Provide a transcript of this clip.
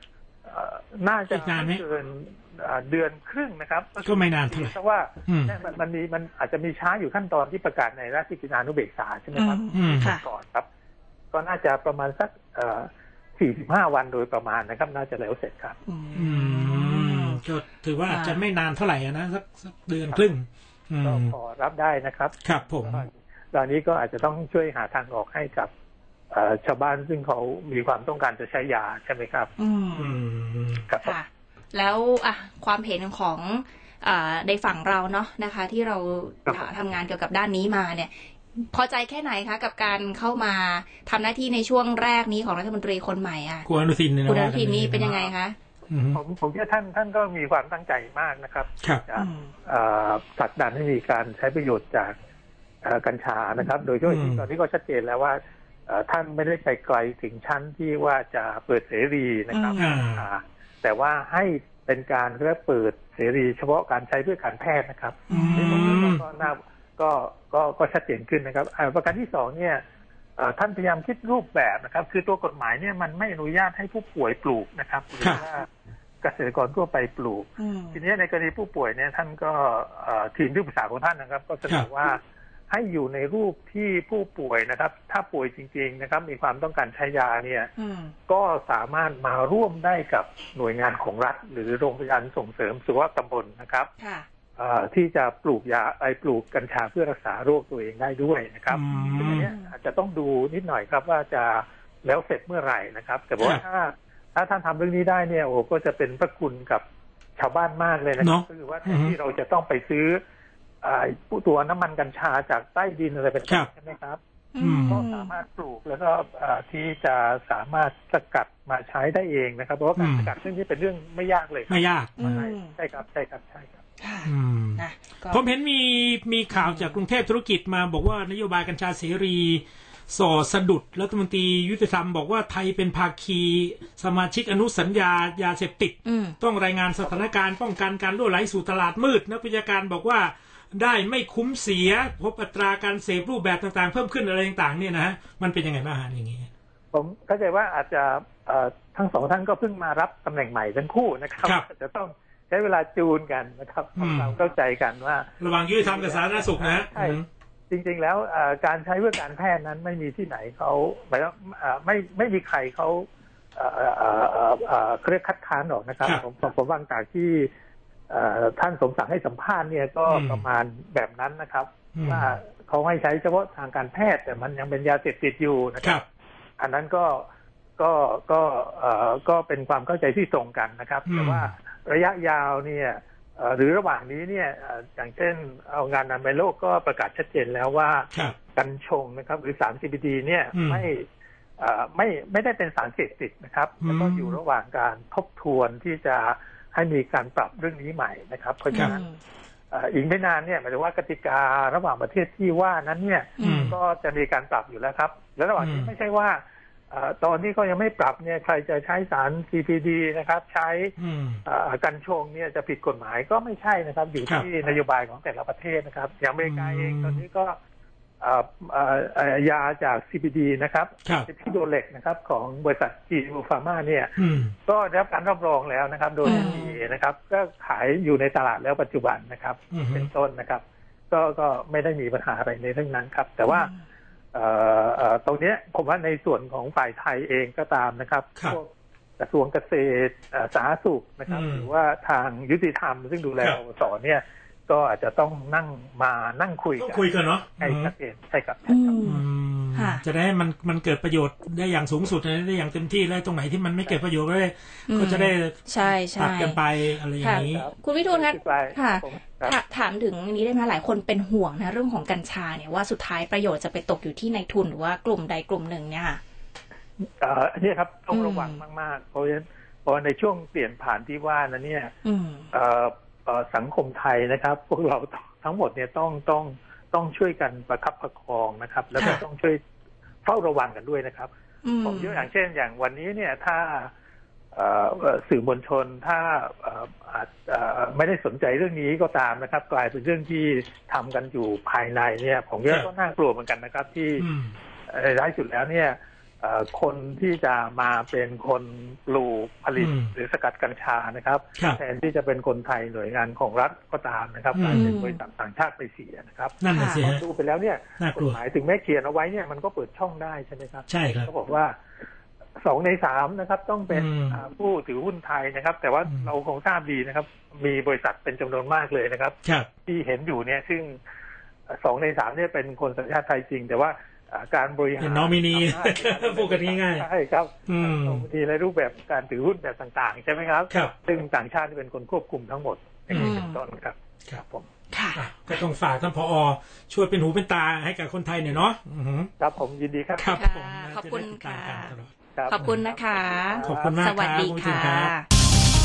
เอ่อน่าจะ อีกนานไหม ไม่เกินเอ่อเดือนครึ่งนะครับ ก็ไม่นานเท่าไหร่ เพราะว่า อืม เนี่ยมันมันมีมันอาจจะมีช้าอยู่ขั้นตอนที่ประกาศในราชกิจจานุเบกษาใช่ไหมครับ อืม ค่ะ ก่อนครับ ก็น่าจะประมาณสักสี่สิบห้าวันโดยประมาณนะครับ น่าจะแล้วเสร็จครับ อืมก็ถือว่า อ่า จะไม่นานเท่าไหร่อะนะสักสักเดือนครึ่ง อื ก็ ม พอรับได้นะครับ ครับผม ตอนนี้ก็อาจจะต้องช่วยหาทางออกให้กับเอ่อชาวบ้านซึ่งเขามีความต้องการจะใช้ยาใช่ไหมครับ อืม อืม ครับ ค่ะ แล้วอ่ะความเห็นของอ่าในฝั่งเราเนาะนะคะ ที่เราทำงานเกี่ยวกับด้านนี้มาเนี่ย พอใจแค่ไหนคะ กับการเข้ามาทำหน้าที่ในช่วงแรกนี้ของรัฐมนตรีคนใหม่อ่ะ คุณอนุทินเยะ คุณอนุทินนี่เป็นยังไงคะ อืม ผมผมคิดว่าท่านท่านก็มีความตั้งใจมากนะครับ ครับ จะ อืม เอ่อผลักดันให้มีการใช้ประโยชน์จากเอ่อกัญชานะครับ โดยเฉพาะอย่างยิ่ง อืม ตอนนี้ก็ชัดเจนแล้วว่าเอ่อท่านไม่ได้ไปไกลถึงชั้นที่ว่าจะเปิดเสรีนะครับ อ่า อ่าแต่ว่าให้เป็นการเรียกว่าเปิดเสรี เฉพาะการใช้เพื่อการแพทย์นะครับ อื นี่ผมคิด ม ว่าก็น่าก็ก็ก็ชัดเจนขึ้นนะครับอ่าประการที่สองเนี่ยเอ่อท่านพยายามคิดรูปแบบนะครับ คือตัวกฎหมายเนี่ยมันไม่อนุญาตให้ผู้ป่วยปลูกนะครับหรื ครับ ว่า เกษตรกรทั่วไปปลูก อืม ทีนี้ในกรณีผู้ป่วยเนี่ยท่านก็เอ่อทีมที่ปรึกษาของท่านนะครับ ก็เสน ครั อบ ว่าให้อยู่ในรูปที่ผู้ป่วยนะครับ ถ้าป่วยจริง ๆนะครับ มีความต้องการใช้ยาเนี่ย อืม ก็สามารถมาร่วมได้กับหน่วยงานของรัฐ หรือโรงพยาบาลส่งเสริมสุขภาพตำบลนะครับ ค่ะ เอ่อที่จะปลูกยาไอปลูกกัญชาเพื่อรักษาโรคตัวเองได้ด้วยนะครับ อื ซึ่ง ม อันเนี้ยอาจจะต้องดูนิดหน่อยครับว่าจะแล้วเสร็จเมื่อไหร่นะครับ แต่ว่า ครับ ถ้าถ้าท่านทำเรื่องนี้ได้เนี่ยโอ้โหก็จะเป็นพระคุณกับชาวบ้านมากเลยนะครั เนาะ บก็คือว่าแท อือน ฮึ ที่เราจะต้องไปซื้อเอ่อตัวน้ำมันกัญชาจากใต้ดินอะไรเป็นคต้รั น บ ใช่ไหมครับ อืม ก็สามารถปลูกแล้วก็เอ่อที่จะสามารถสกัดมาใช้ได้เองนะครับ เพราะว่าการ อืม สกัดเรื่องนี้เป็นเรื่องไม่ยากเลยครั ไม่ บ ยาก อืม ใช่ใช่ครับใช่ครับใช่ครับ ค่ะ อืม นะก็ ผมเห็นมีมีข่าวจากกรุงเทพธุรกิจมาบอกว่านโยบายกัญชาเสรีส่อสะดุดรัฐมนตรียุติธรรมบอกว่าไทยเป็นภาคีสมาชิกอนุสัญญายาเสพติด อืม ต้องรายงานสถานการณ์ป้องกันการรั่วไหลสู่ตลาดมืดนักวิชาการบอกว่าได้ไม่คุ้มเสีย พบอัตราการเสพรูปแบบต่างๆ เพิ่มขึ้นอะไรต่างๆเนี่ยนะฮะมันเป็นยังไงบ้างฮะอย่างงี้ ผมเข้าใจว่าอาจจะเอ่อทั้งสองท่านก็เพิ่งมารับตำแหน่งใหม่ทั้งคู่นะครับ ครับ อาจจะต้องใช้เวลาจูนกันนะครับ อืม ทำความเข้าใจกันว่า ระหว่างยุติธรรมกับสาธารณสุขนะฮะ ใช่ อืม จริงๆแล้วเอ่อการใช้เพื่อการแพทย์นั้นไม่มีที่ไหนเขาหมายว่าเอ่อไม่ไม่มีใครเขาเอ่อเอ่อเอ่อเอ่อเรียกคัดค้านหรอกนะครับ ครับ ผมผมผมวางจากที่เอ่อท่านสมศักดิ์ให้สัมภาษณ์เนี่ยก็ อืม ประมาณแบบนั้นนะครับ อืม ว่าเขาให้ใช้เฉพาะทางการแพทย์แต่มันยังเป็นยาเสพติดอยู่นะค ครับ รับ อันนั้นก็ก็ก็เอ่อก็เป็นความเข้าใจที่ตรงกันนะครับ อืม แต่ว่าระยะยาวเนี่ยเอ่อหรือระหว่างนี้เนี่ยเอ่ออย่างเช่นเอางานอนามัยโลกก็ประกาศชัดเจนแล้วว่า ครับ กัญชงนะครับ หรือสาร CBD เนี่ย อืม ไม่เอ่อไม่ไม่ได้เป็นสารเสพติดนะครับ อืม แล้วก็อยู่ระหว่างการทบทวนที่จะให้มีการปรับเรื่องนี้ใหม่นะครับ เพราะฉะนั้นเอ่ออีกไม่นานเนี่ยหมายถึงว่ากติการะหว่างประเทศที่ว่านั้นเนี่ย อืม ก็จะมีการปรับอยู่แล้วครับ แล้วระหว่าง อื ที่ ม ไม่ใช่ว่าเอ่อตอนนี้ก็ยังไม่ปรับเนี่ยใครจะใช้สาร CPD นะครับ ใช้ อืม เอ่อกัญชงเนี่ยจะผิดกฎหมายก็ไม่ใช่นะครับ อยู่ ครับ ที่นโยบายของแต่ละประเทศนะครับ อย่างอเมริกาเอง อืม ตอนนี้ก็เอ่อเอ่อเอ่อยาจาก CPD นะครับ ครับ ที่โดเล็กนะครับ ของบริษัทจีนูฟาร์มาเนี่ย อืม ก็ได้รับการรับรองแล้วนะครับ โดย อืม ทีนะครับ ก็ขายอยู่ในตลาดแล้วปัจจุบันนะครับ อือฮึ เป็นต้นนะครับ ก็ก็ไม่ได้มีปัญหาอะไรในเรื่องนั้นครับ แต่ว่า เอ่อเอ่อตรงเนี้ยผมว่าในส่วนของฝ่ายไทยเองก็ตามนะครับ ครับ พวกกระทรวงเกษตรเอ่อสาธารณสุขนะครับ อืม หรือว่าทางยุติธรรม ซึ่งดูแล ครับ อสเนี่ย ก็อาจจะต้องนั่งมานั่งคุย ต้อง กัน คุยกันเนาะ ให้ อืม ชัดเจนใช่ครับ อืม อืม ค่ะ จะได้ให้มันมันเกิดประโยชน์ได้อย่างสูงสุดนะได้อย่างเต็มที่และตรงไหนที่มันไม่เกิดประโยชน์ก็ได้ก็จะได้ ใช่ใช่ ตัดกันไปอะไรอย่า ค่ะ งนี้ ครับ คุณวิทูลคะ อธิบาย ค่ะ ผมครับ ถาถามถึงอันนี้ได้ไหมหลายคนเป็นห่วงนะเรื่องของกัญชาเนี่ยว่าสุดท้ายประโยชน์จะไปตกอยู่ที่ในายทุนหรือว่ากลุ่มใดกลุ่มหนึ่งเนี่ยค่ะ เอ่ออันนี้ครับต้อง อืม ระวังมาก ๆ เพราะฉะนั้นเพราะในช่วงเปลี่ยนผ่านที่ว่านั้นเนี่ย อืม เอ่อเอ่อสังคมไทยนะครับ พวกเราทั้งหมดเนี่ยต้องต้องต้องช่วยกันประคับประคองนะครับ แล้วก็ ค่ะ ต้องช่วยเฝ้าระวังกันด้วยนะครับ อืม ผมยกอย่างเช่นอย่างวันนี้เนี่ยถ้าเอ่อเอ่อสื่อมวลชนถ้าเอ่ออาจเอ่อไม่ได้สนใจเรื่องนี้ก็ตามนะครับ กลายเป็นเรื่องที่ทำกันอยู่ภายในเนี่ย ผมคิด ครั ว่า บ ก็น่ากลัวเหมือนกันนะครับ ที่ อืม เอ่อท้ายสุดแล้วเนี่ยเอ่อคนที่จะมาเป็นคนปลูกผลิต อืม หรือสกัดกัญชานะครับ ครับ แทนที่จะเป็นคนไทยหน่วยงานของรัฐก็ตามนะครับ อืม กลายเป็นบริษัทต่างชาติไปเสียนะครับ นั่นน่ะสิ พอ ฮะ ดูไปแล้วเนี่ย น่าก กฎ ลัว หมายถึงแม้เขียนเอาไว้เนี่ยมันก็เปิดช่องได้ใช่ไหมครับ ใช่ครับ เขาบอกว่าสองในสามนะครับ ต้องเป็น อืม อ่าผู้ถือหุ้นไทยนะครับ แต่ว่า อืม เราคงทราบดีนะครับ มีบริษัทเป็นจำนวนมากเลยนะครับ ครับ ที่เห็นอยู่เนี่ยซึ่งสองในสามเนี่ยเป็นคนสัญชาติไทยจริง แต่ว่าอ่าการบริหาร เป็น nominee อำนาจเย พูดกันง่ายๆ ใช่ครับ อืม มีในรูปแบบการถือหุ้นแบบต่างๆ ใช่ไหมครับ ครับ ซึ่งต่างชาติเป็นคนควบคุมทั้งหมดอย่างนี้เป็นต้นครับ ครับ ผม ค่ะ อ่ะก็ต้องฝากท่านพอช่วยเป็นหูเป็นตาให้กับคนไทยหน่อยเนาะอือหือ ครับผมยินดีครับ ครับ ค่ะ ผมนะ ขอบคุณค่ะ จได้ติดตามกันตลอด รั ขอบคุณนะคะ รับ ขอบคุณมาก สวัสดี ครับคุณผู้ชม ค่ ครับ ะ